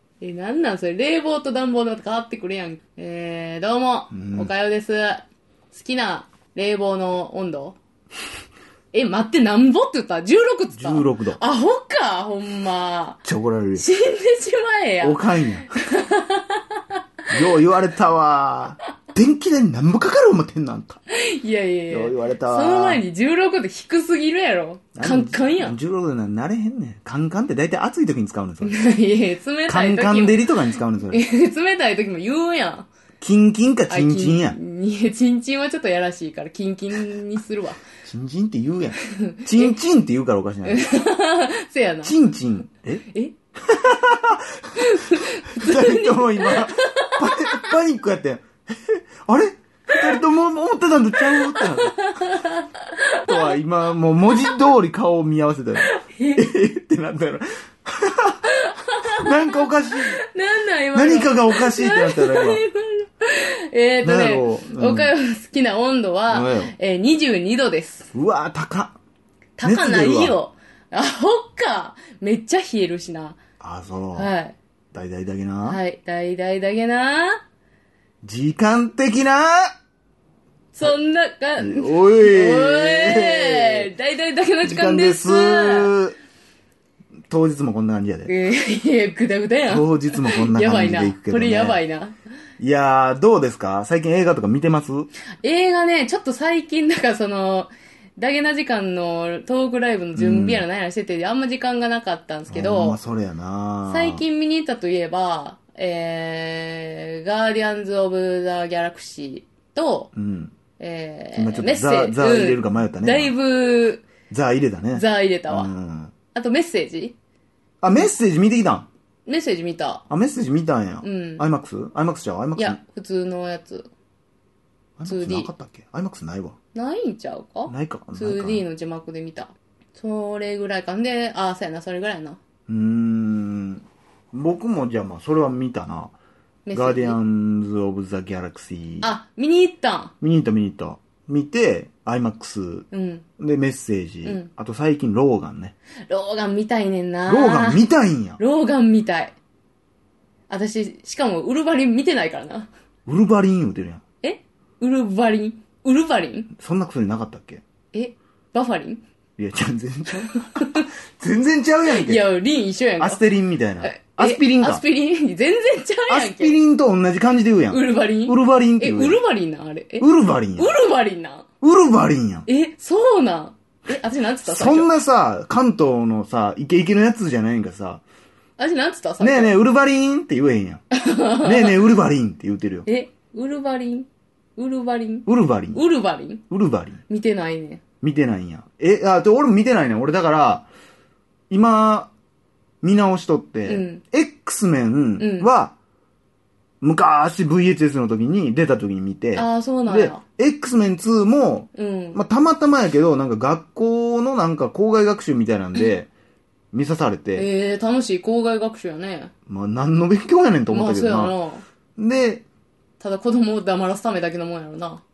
え、なんなんそれ、冷房と暖房だと変わってくるやん。えー、どうも、おかよです。好きな冷房の温度 え、待って、なんぼって言った ?16 って言った16度アホか、ほんま。めっちゃ怒られるよ。死んでしまえや。おかんや。よう言われたわ。電気代何もかかる思ってんのあんた。いやいやいや。よう言われたわその前に16度低すぎるやろ。カンカンやん。 16度なんなれへんねん。カンカンって大体暑い時に使うねん、それ。 いやいや、冷カたンい時も。カン照りとかに使うねん、それ。 冷たい時も言うやん。キンキンかあチンチンやキ。ンいや、チンチンはちょっとやらしいから、キンキンにするわ。 チンチンって言うやん。チンチンって言うからおかしいな。せやな。チンチン。ええ 二人とも今、パパニックやってん。 あれ二人とも思ってたんとちゃうってなった。あとは今、もう文字通り顔を見合わせたよ。えってなったら。なんかおかしい。なんなん今の何かがおかしいってなったら今。えーとなんやろううね、んおかよの好きな温度なはんやろ、えー、22度です。うわぁ、高っ。高な熱い出るわ。よ。あほっか。めっちゃ冷えるしな。あ、そう。はい。大々だけな。はい。だいだいだけな。時間的なそんなか、おおいいだいだいだけの時間です。時間です当日もこんな感じやで。えー、いや、ぐだぐだやん。当日もこんなやば感いじなでいく。けど、こね。れやばいな。いやー、どうですか最近映画とか見てます映画ね、ちょっと最近、なんかその、ダゲな時間のトークライブの準備やら何やらしてて、あんま時間がなかったんですけほんどま、それやな最。近見に行ったといえば、えー、ガーディアンズ・オブ・ザ・ギャラクシーと、うん。え今ちょー、っメとッセザー、ジ。ザ入れるか迷ったうんだいね。ぶ、ザ入れたね。ザ入れたわ。うん。あとメッセージあ、メッセージ見てきたんメッセージ見た。あ、メッセージ見たんや。ん IMAX?IMAX ちゃう ?IMAX? いや、普通のやつ。 IMAX な 2D かったっけ ?IMAX ないわ。ないんちゃうかないか。ないか 2D の字幕で見た。それぐらいか。んで、あー、そうやな、それぐらいやな。うーん。僕もじゃあまあ、それは見たな。メッセーガージディアンズ・オブ・ザ・ギャラクシー。あ、見に行ったん。見に行った見に行った。見て、IMAX。うん。で、メッセージ。うんあと最近、ローガンね。ローガン見たいねんな。ローガン見たいんや。ローガン見たい。私、しかもウルヴァリン見てないからな。ウルヴァリン言うてるやん。えウルヴァリンウルヴァリンそんな薬なかったっけえバファリンいや、ちゃ全然 ちゃう。全然ちゃうやんいけ。や、リン一緒やんか。アステリンみたいなえ。アスピリンアかス。ピリン全然ちゃアうやんスけ。ピリンと同じ感じで言うやん。ウウルヴァリンルヴァリンってえ、言うウやんルヴァリンなんあれ。えウウルヴァリンやルん。ヴァリンなんウルヴァリンやん。え、そうなんえ、私なんつった最そ初。んなさ、関東のさ、イケイケのやつじゃないんかさ、私なんつった最ね初。えねえ、ウルヴァリンって言えへんやん。 ねえねえ、ウルヴァリンって言うてるよ。え、ウルヴァリンウルヴァリンウルヴァリン。ウルヴァリンウルヴァリン。見てないね。見てないんや。え、あ、で俺も見てないねん。俺だから、今、見直しとって、うん X メンんは、昔 VHS の時に出た時に見て、ああ、そうなんでや。、 X メン2も、うん。まあ、たまたまやけど、なんか学校のなんか校外学習みたいなんで、見さされて、ええ楽しい校外学習やね。まあ、何の勉強やねんと思っまたあ、けそうどやな。な。で、ただ子供を黙らすためだけのもんやろな。